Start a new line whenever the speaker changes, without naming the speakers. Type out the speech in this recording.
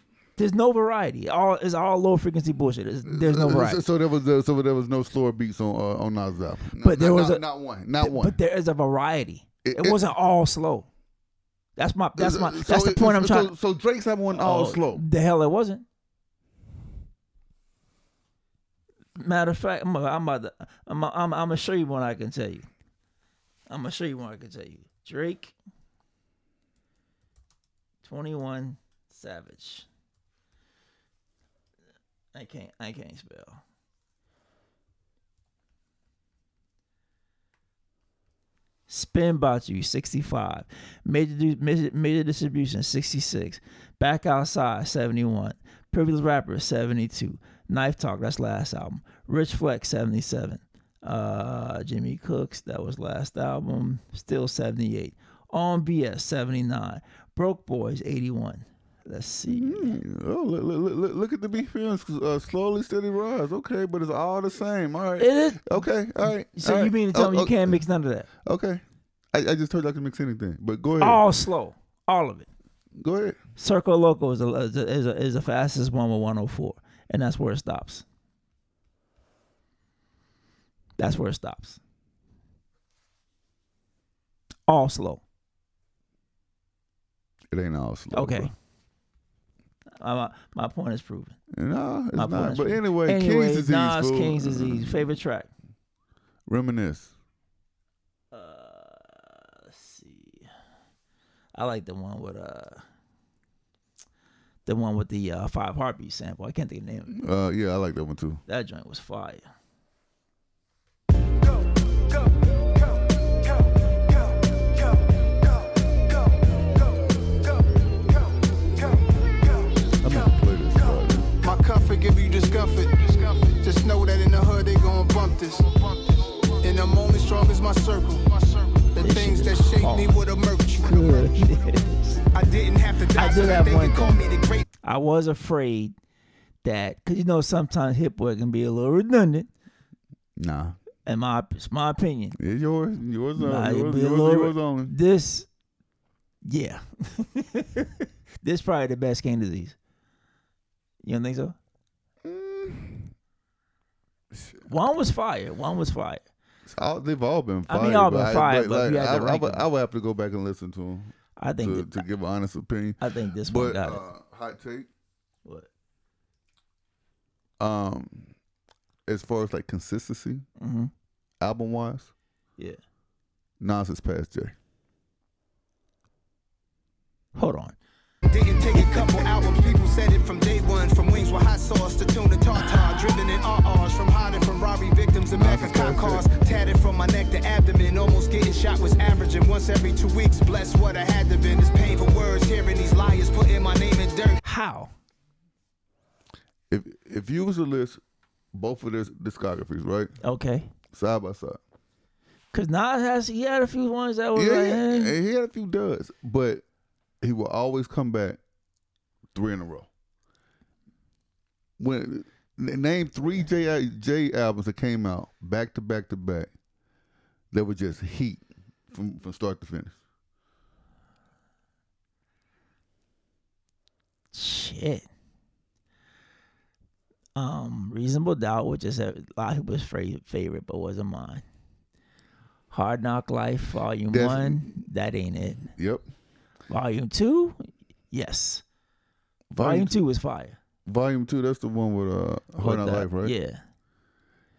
There's no variety. All it's all low frequency bullshit. It's, there's no
so-
variety.
So there was uh, so there was no slower beats on uh, on Nas album. No,
But there
not-
was
not,
a-
not one, not
Th-
one.
But there is a variety. It,
it-
wasn't all slow. That's my that's my
So
that's the
it-
point I'm
so-
trying.
So, so Drake's album wasn't all
Oh,
slow.
The hell it wasn't. Matter of fact, I'm, I'm about to, I'm, I'm, I'm gonna show you one I can tell you. I'm gonna show you one I can tell you. Drake, Twenty One Savage. I can't, I can't spell. Spin about you, 65. Major, du- major, major distribution, 66. Back outside, 71. Privileged rapper, 72. Knife Talk, that's last album. Rich Flex, 77. Uh, Jimmy Cooks, that was last album. Still 78. On BS, 79. Broke Boys, 81. Let's see.
Oh, look, look, look, look at the B films. Uh, slowly, steady rise. Okay, but it's all the same. All right.
It is.
Okay. All right.
So
all
you
right.
mean to tell
Oh,
me you
oh,
can't mix none of that?
Okay. I, I just told you I can mix anything, but go ahead.
All slow, all of it.
Go ahead.
Circo Loco is the is, the- is, the- is the fastest one with 104, and that's where it stops. That's where it stops. All slow.
It ain't all slow.
Okay. Uh, my, my point is proven.
No, it's
My point
not.
is
But
proven.
anyway,
Anyway,
King's disease.
Nas
fool. Uh-huh.
King's disease. Favorite track.
Reminisce.
I like the one with uh the one with the uh, five heartbeat sample. I can't think of the name. of it.
Uh, yeah, I like that one too.
That joint was fire.
I'm gonna play this.
My comfort give you discomfort. Just know that in the hood they gon' bump this. And I'm only strong as my circle. The things that shape
Oh.
me would emerge. I didn't have to die
I
so
did
that
have
they
one
could call me
thing.
the great.
I was afraid that because you know sometimes hip work can be a little redundant.
Nah.
And my it's my opinion.
It's yours. Yours. uh,
Nah, it'd
yours,
be a
yours,
little-
yours only.
This, yeah, this probably the best King disease. You don't think so?
Mm.
One was fire. One was fire.
It's all- they've all been
I
fired.
mean, all been
I-
fired, but if you had to
I, I,
rank
would,
them.
I would have to go back and listen to them.
I think
to,
that-
to give an honest opinion.
I think this
but,
one got
uh, Hot take.
What?
Um, as far as like consistency,
Mhm.
album wise,
Yeah.
Nas is past Jay.
Hold on.
Didn't take a couple albums, people said it from day one. From wings with hot sauce to tuna tartar, driven in RRs, from hiding from robbery victims and Mac and cop cars. Tatted from my neck to abdomen, almost getting shot was averaging once every two weeks. Bless what I had to been. It's painful words hearing these liars putting my name in dirt.
How?
If if you was to list both of their discographies, right?
Okay.
Side by side.
Cause Nas has he had a few ones that was
yeah,
like,
yeah.
eh.
And he had a few duds, but he will always come back three in a row. When n- name three J J albums that came out back to back to back, that were just heat from from start to finish.
shit. Um, reasonable doubt, which is a lot of people's fra- favorite, but wasn't mine. Hard Knock Life, Volume
That's-
One. That ain't it.
Yep.
Volume Two, yes. Volume,
Volume
Two was fire.
Volume two, that's the one with uh
With
Hard Knock
the-
Life, right?
Yeah.